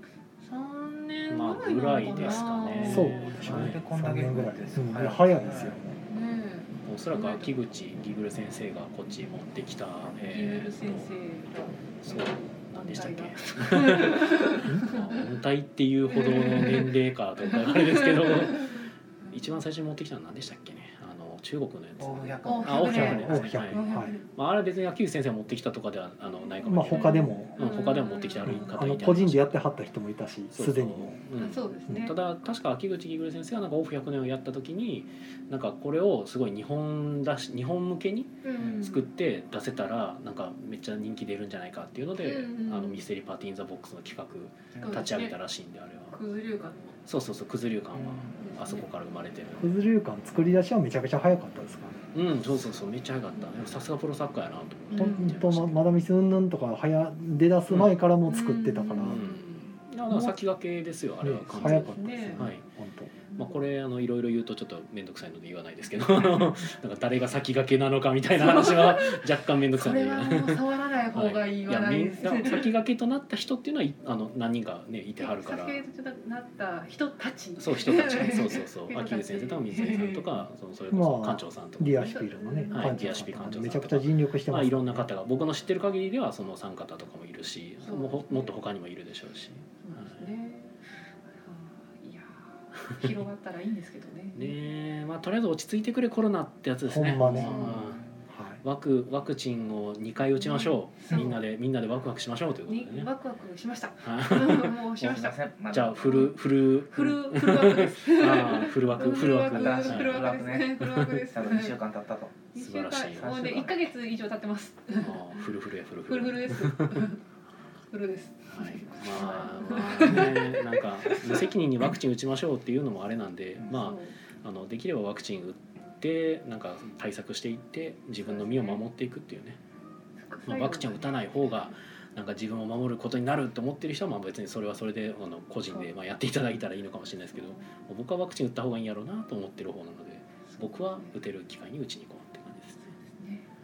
三年まあ三年ぐらいなのかなぐらいですかねそうでしそょうれねでこん3だけ年増ぐえらいてです、うん、早いですよねおそらく秋口ギグル先生がこっち持ってきた、ええギブルー先生がそう何でしたっけ本体っていうほどの年齢かとかあれですけど 一番最初に持ってきたのは何でしたっけねあの中国のや大つ、百お科あ大きな船ですね、大はきいな船はいまあ、あれは別に野球先生が持ってきたとかではあのないかまもあしれない、他でも、うん、他でも持ってきてあるうん方あのいた個り人とかでやってはった人もいたしそうそうすでにもうんそうですねただ確か秋口木暮先生がなんかオフ100年をやった時になんかこれをすごい日本だし日本向けにうん作って出せたらなんかめっちゃ人気出るんじゃないかっていうので、うんうんあのミステリーパーティー・イン・ザ・ボックスの企う画ん立ち上げたらしいんであれは崩れるかなそうそうそうくず流感はうんあそこから生まれてるクズ流感作り出しはめちゃくちゃ早かったですからねうんそうそうそうめっちゃ早かったでもさすがプロサッカーやなと思うん本って見て当ましたままだミスうんぬんとか早出だす前からもう作ってたから、うんだから先駆けですよあれはね完全早にかったですね、はい本まあ、これあのいろいろ言うとちょっと面倒くさいので言わないですけどあのなんか誰が先駆けなのかみたいな話は若干面倒くさそいのれでは もう触らない方がいい話や題みんですな先駆けとなった人っていうのはいあの何人かねいてはる から酒となった人たちそう人たちそうそうそう人たち秋口先生とか水江さんとかそのそれこそまあ館長さんと当か、リアシピルのね、はい館リ長アさシんピと館長さかんめちゃくちゃ尽力してままあ、す、いろんな方が僕の知ってる限りではそのお三方とかもいるしそうもうほもっと他にもいるでしょうし。そうですねはいいやー広がったらいいんですけどね ねえまあ、とりあえず落ち着いてくれコロナってやつですね。ほんまねうんはいワクワクチンを2回打ちましょう、うんみんなでみんなでワクワクしましょうということでにねワクワクしました はいもうしましす いたませんまだじゃあフルフルフルフルワクですあーフルワクフルワクフルはワいクフルワクですねフルワクです多分2週間経ったと一素晴らしい週間もうね一ヶ月以上経ってますあーフルフルやフルフフルルフルですフルですはいまあまあねなんか無責任にワクチン打ちましょうっていうのもあれなんでまああのできればワクチン打ってなんか対策していって自分の身を守っていくっていうね、まあ、ワクチンを打たない方がなんか自分を守ることになると思ってる人はまあ別にそれはそれであの個人でまあやっていただいたらいいのかもしれないですけど僕はワクチン打った方がいいんやろうなと思ってる方なので僕は打てる機会に打ちに行こうって感じですね。